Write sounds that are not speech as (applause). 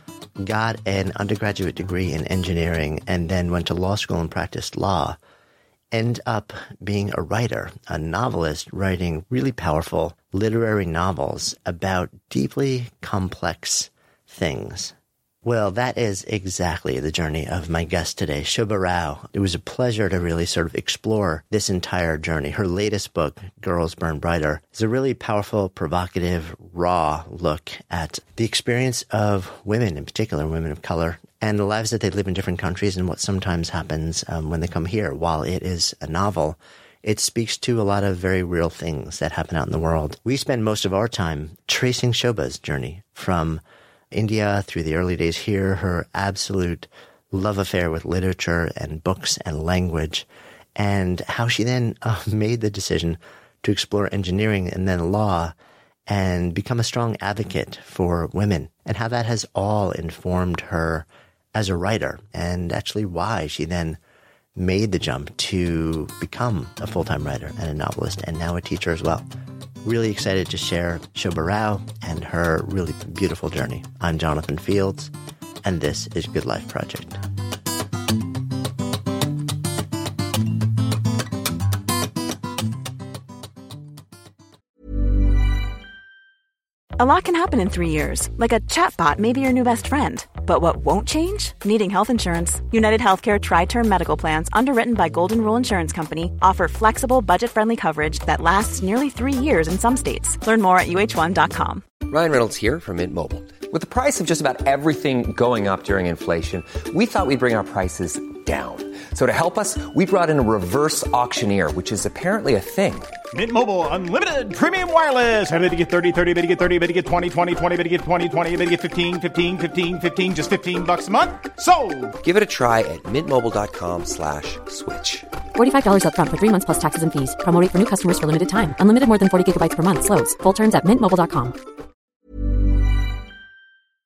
got an undergraduate degree in engineering, and then went to law school and practiced law, end up being a writer, a novelist, writing really powerful literary novels about deeply complex things? Well, that is exactly the journey of my guest today, Shobha Rao. It was a pleasure to really sort of explore this entire journey. Her latest book, Girls Burn Brighter, is a really powerful, provocative, raw look at the experience of women, in particular, women of color, and the lives that they live in different countries and what sometimes happens um, when they come here. While it is a novel, it speaks to a lot of very real things that happen out in the world. We spend most of our time tracing Shobha's journey from India through the early days here, her absolute love affair with literature and books and language, and how she then (laughs) uh, made the decision to explore engineering and then law and become a strong advocate for women, and how that has all informed her as a writer, and actually why she then made the jump to become a full time writer and a novelist, and now a teacher as well. Really excited to share Shobha Rao and her really beautiful journey. I'm Jonathan Fields, and this is Good Life Project. A lot can happen in three years, like a chatbot may be your new best friend. But what won't change? Needing health insurance. United Healthcare Tri Term Medical Plans, underwritten by Golden Rule Insurance Company, offer flexible, budget friendly coverage that lasts nearly three years in some states. Learn more at uh1.com. Ryan Reynolds here from Mint Mobile. With the price of just about everything going up during inflation, we thought we'd bring our prices down. So to help us, we brought in a reverse auctioneer, which is apparently a thing. Mint Mobile unlimited premium wireless. Ready to get 30, 30, bit to get 30, bit to get 20, 20, 20, bit to get 20, 20, bit to get 15, 15, 15, 15 just 15 bucks a month. So, Give it a try at mintmobile.com slash switch. $45 up front for 3 months plus taxes and fees. Promo rate for new customers for limited time. Unlimited more than 40 gigabytes per month slows. Full terms at mintmobile.com.